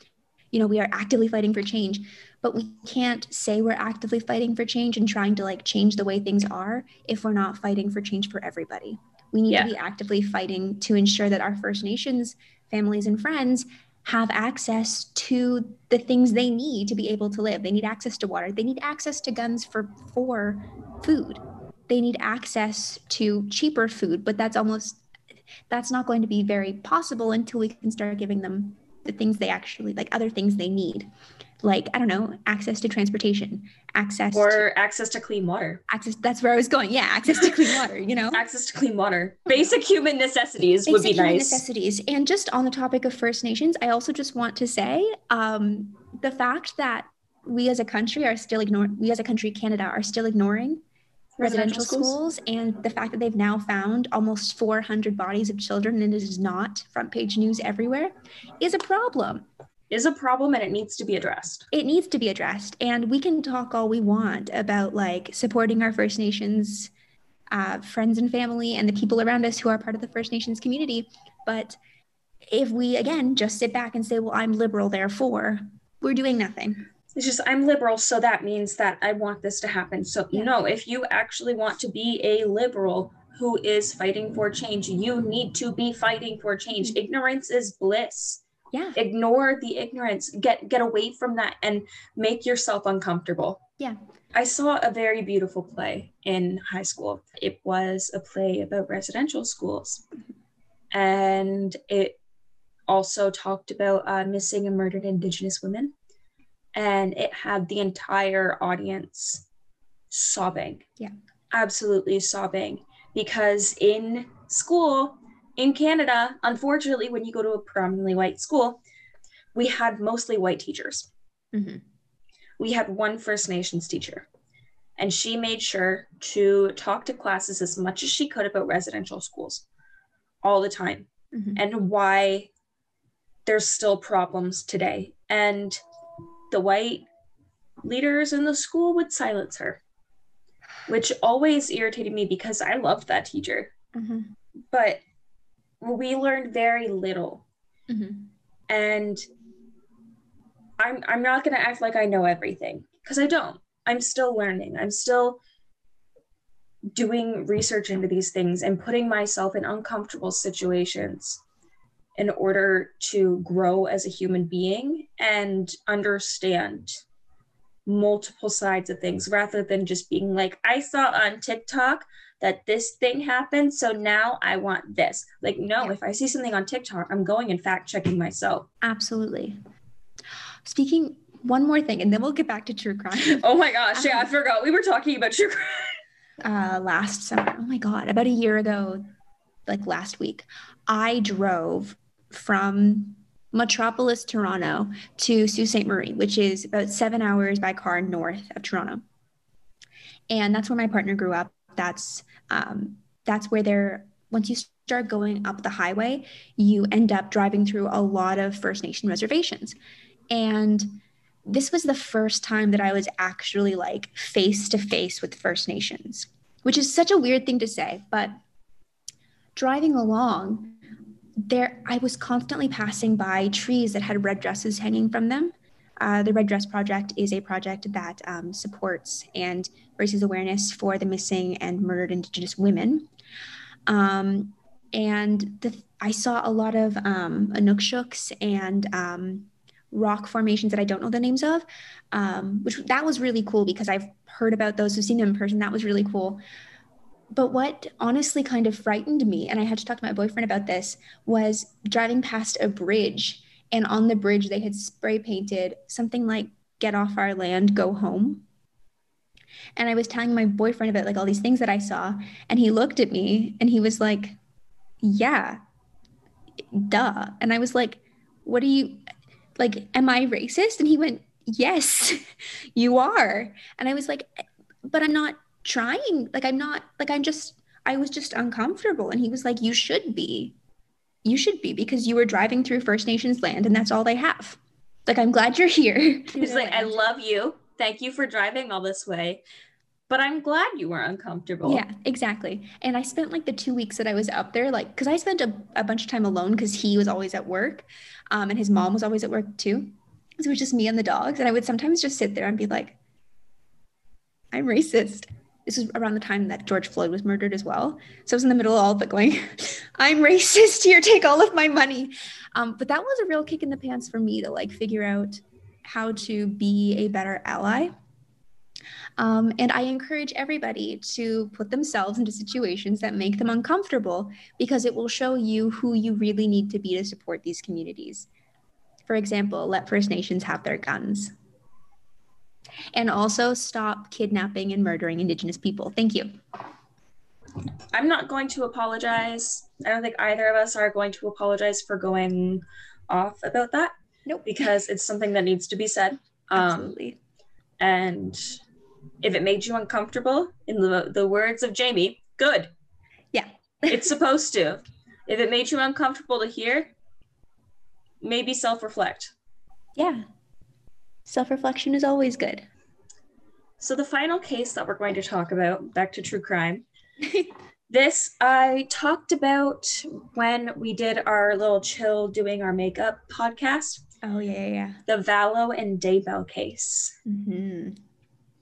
you know, we are actively fighting for change, but we can't say we're actively fighting for change and trying to like change the way things are if we're not fighting for change for everybody. We need yeah. to be actively fighting to ensure that our First Nations families and friends have access to the things they need to be able to live. They need access to water. They need access to guns for for food. They need access to cheaper food, but that's almost that's not going to be very possible until we can start giving them the things they actually like other things they need like i don't know access to transportation access or to, access to clean water. Access that's where i was going. Yeah access to clean water you know? Access to clean water. Basic human necessities basic would be human nice. necessities. And just on the topic of first nations i also just want to say um, the fact that we as a country are still ignoring we as a country canada are still ignoring residential, residential schools. schools. and the fact that they've now found almost 400 bodies of children and it is not front page news everywhere is a problem is a problem and it needs to be addressed. It needs to be addressed. And we can talk all we want about like supporting our First Nations uh, friends and family and the people around us who are part of the First Nations community. But if we, again, just sit back and say, well, I'm liberal, therefore, we're doing nothing. It's just, I'm liberal, so that means that I want this to happen. So, yeah. no, if you actually want to be a liberal who is fighting for change, you need to be fighting for change. Mm-hmm. Ignorance is bliss Yeah. Ignore the ignorance. Get get away from that and make yourself uncomfortable. Yeah. I saw a very beautiful play in high school. It was a play about residential schools. And it also talked about uh, missing and murdered Indigenous women. And it had the entire audience sobbing. Yeah. Absolutely sobbing. Because in school, in Canada, unfortunately, when you go to a predominantly white school, we had mostly white teachers. Mm-hmm. We had one First Nations teacher, and she made sure to talk to classes as much as she could about residential schools all the time Mm-hmm. and why there's still problems today. And the white leaders in the school would silence her, which always irritated me because I loved that teacher. Mm-hmm. But we learned very little. Mm-hmm. And I'm I'm not gonna act like I know everything, because I don't. I'm still learning. I'm still doing research into these things and putting myself in uncomfortable situations in order to grow as a human being and understand multiple sides of things rather than just being like I saw on TikTok that this thing happened so now I want this. Like no, Yeah. if I see something on TikTok, I'm going and fact checking myself. Absolutely. Speaking one more thing, and then we'll get back to true crime. Oh my gosh, yeah, I forgot we were talking about true crime. uh, last summer. Oh my God, about a year ago, like last week, I drove from Metropolis, Toronto to Sault Ste. Marie, which is about seven hours by car north of Toronto. And that's where my partner grew up. That's um, that's where they're once you start going up the highway, you end up driving through a lot of First Nation reservations. And this was the first time that I was actually like face to face with First Nations, which is such a weird thing to say, but driving along, there I was constantly passing by trees that had red dresses hanging from them. Uh, the Red Dress Project is a project that um, supports and raises awareness for the missing and murdered Indigenous women. Um, and the, I saw a lot of um, and um, rock formations that I don't know the names of, um, which that was really cool because I've heard about those, who've seen them in person. That was really cool. But what honestly kind of frightened me, and I had to talk to my boyfriend about this, was driving past a bridge. And on the bridge, they had spray painted something like, Get off our land, go home. And I was telling my boyfriend about like all these things that I saw. And he looked at me and he was like, Yeah, duh. And I was like, What do you like? Am I racist? And he went, Yes, you are. And I was like, But I'm not trying. Like, I'm not, like, I'm just, I was just uncomfortable. And he was like, You should be. You should be because you were driving through First Nations land and that's all they have. Like, I'm glad you're here. He's like, I love you. Thank you for driving all this way. But I'm glad you were uncomfortable. Yeah, exactly. And I spent like the two weeks that I was up there, like, because I spent a, a bunch of time alone because he was always at work um, and his mom was always at work too. So it was just me and the dogs. And I would sometimes just sit there and be like, I'm racist. This was around the time that George Floyd was murdered as well. So I was in the middle of all of it going, I'm racist here, take all of my money. Um, but that was a real kick in the pants for me to like figure out how to be a better ally. Um, and I encourage everybody to put themselves into situations that make them uncomfortable because it will show you who you really need to be to support these communities. For example, let First Nations have their guns. And also stop kidnapping and murdering Indigenous people. Thank you. I'm not going to apologize. I don't think either of us are going to apologize for going off about that Nope. because it's something that needs to be said. Um, Absolutely. and if it made you uncomfortable, in the, the words of Jamie, good. Yeah. it's supposed to. If it made you uncomfortable to hear, maybe self reflect. Yeah. Self reflection is always good. So, the final case that we're going to talk about, back to true crime, this I talked about when we did our little chill doing our makeup podcast, Oh, yeah, yeah, the Vallow and Daybell case. yeah. hmm